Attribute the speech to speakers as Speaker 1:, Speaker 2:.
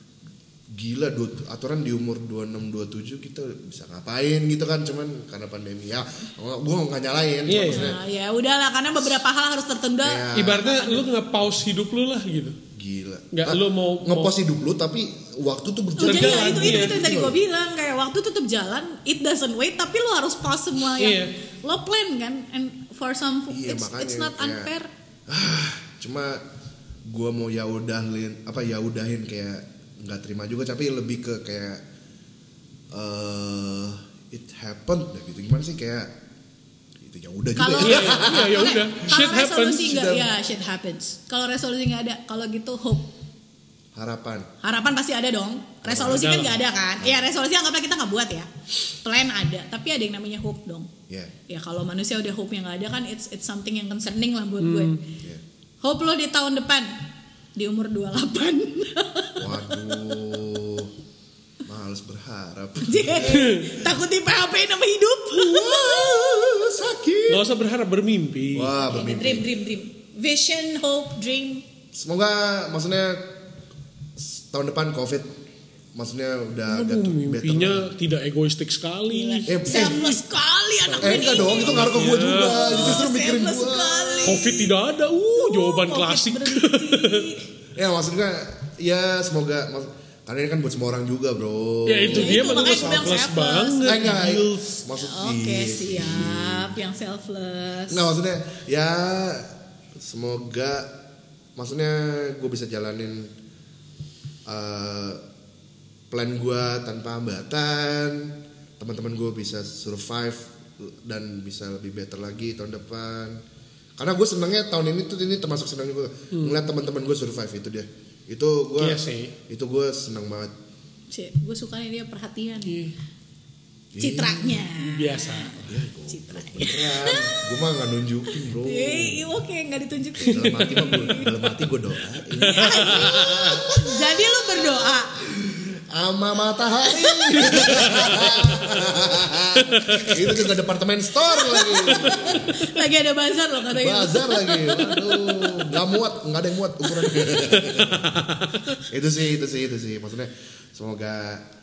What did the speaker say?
Speaker 1: Gila dua, aturan di umur 26 27 kita bisa ngapain gitu kan cuman karena pandemi ya gue nggak nyalain cuma
Speaker 2: Iya, iya.
Speaker 1: maksudnya Iya.
Speaker 3: Nah, ya udahlah karena beberapa hal harus tertunda.
Speaker 1: kayak-
Speaker 2: Ibaratnya lu nge-pause hidup lu lah gitu.
Speaker 1: Gila.
Speaker 2: Nggak,
Speaker 1: Ah,
Speaker 2: lu mau-
Speaker 1: ngepost hidup lu tapi waktu tuh
Speaker 3: Tuh,
Speaker 1: berjalan.
Speaker 3: jadi ya
Speaker 2: Jalan,
Speaker 3: itu, itu,
Speaker 2: iya.
Speaker 3: itu yang tadi gue bilang kayak waktu tetap jalan, it doesn't wait, tapi lo harus pause semua
Speaker 2: Iya.
Speaker 3: yang lo plan kan, and for some
Speaker 1: Iya,
Speaker 3: it's,
Speaker 1: makanya,
Speaker 3: it's not
Speaker 1: kayak-
Speaker 3: unfair.
Speaker 1: Ah, Cuma gua mau ya udahin apa ya udahin kayak nggak terima juga tapi lebih ke kayak eh it happened dah gitu. Gimana sih kayak itu ya udah
Speaker 3: Kalau
Speaker 1: juga. Ya.
Speaker 2: iya, ya
Speaker 3: Oke,
Speaker 2: udah. Shit
Speaker 3: Kalau resolusi
Speaker 2: happens.
Speaker 3: nggak,
Speaker 1: Sudah.
Speaker 3: ya shit happens. Kalau resolusi nggak ada, kalau gitu hope.
Speaker 1: Harapan.
Speaker 3: Harapan pasti ada dong. Resolusi
Speaker 2: Ada
Speaker 3: kan
Speaker 2: lah.
Speaker 3: nggak ada kan? Ya resolusi anggaplah kita nggak buat ya. Plan ada, tapi ada yang namanya hope dong.
Speaker 1: Ya.
Speaker 3: Ya kalau manusia udah hope yang nggak ada kan, it's it's something yang concerning lah buat gue.
Speaker 2: Hmm.
Speaker 1: ya.
Speaker 3: Hope lo di tahun depan di umur 28
Speaker 1: Waduh. Males berharap.
Speaker 3: Takut di PHP nama hidup
Speaker 1: Sakit.
Speaker 2: Gak usah berharap bermimpi.
Speaker 1: Wah, bermimpi.
Speaker 3: Dream, dream, dream Vision, hope, dream
Speaker 1: Semoga maksudnya s- tahun depan Covid maksudnya udah agak
Speaker 2: Aduh, mimpinya tidak egoistik sekali.
Speaker 1: Eh, eh,
Speaker 3: Selfless sekali anak
Speaker 1: eh
Speaker 3: band
Speaker 1: enggak
Speaker 3: ini.
Speaker 1: dong, itu ngaruh ke gue
Speaker 2: Iya.
Speaker 1: juga. Itu justru
Speaker 3: Oh,
Speaker 1: mikirin Oh,
Speaker 3: selfless
Speaker 1: gue.
Speaker 3: sekali.
Speaker 2: Covid tidak ada. Uh, jawaban
Speaker 3: Oh, Covid
Speaker 2: klasik.
Speaker 3: berhenti.
Speaker 1: Ya maksudnya ya semoga mak- karena ini kan buat semua orang juga, Bro.
Speaker 2: ya itu
Speaker 3: Ya,
Speaker 2: dia
Speaker 3: itu
Speaker 2: menurut
Speaker 3: makanya gue bilang
Speaker 2: gue selfless
Speaker 3: selfless.
Speaker 1: Eh,
Speaker 2: banget.
Speaker 1: enggak,
Speaker 2: Gils.
Speaker 1: maksud
Speaker 3: Oke
Speaker 1: iya.
Speaker 3: siap Yang selfless
Speaker 1: Enggak maksudnya ya semoga maksudnya gue bisa jalanin eh, plan gue tanpa hambatan teman-teman gue bisa survive dan bisa lebih better lagi tahun depan karena gue senangnya tahun ini tuh ini termasuk senang gue ngeliat teman-teman gue survive itu dia itu gue
Speaker 2: Hmm. Iya sih.
Speaker 1: itu gue senang banget
Speaker 3: Cik, Gue suka nih dia perhatian
Speaker 1: Iya.
Speaker 3: Citranya
Speaker 2: Biasa.
Speaker 1: Iya.
Speaker 3: Citranya
Speaker 1: gue mah nggak nunjukin bro
Speaker 3: Eh, oke nggak ditunjukin
Speaker 1: dalam hati mah gue dalam hati gue doa
Speaker 3: Jadi lu berdoa
Speaker 1: sama matahari itu juga departemen store lagi
Speaker 3: Lagi ada bazar loh katanya
Speaker 1: bazar lagi aduh nggak muat nggak ada yang muat ukurannya itu sih itu sih itu sih maksudnya semoga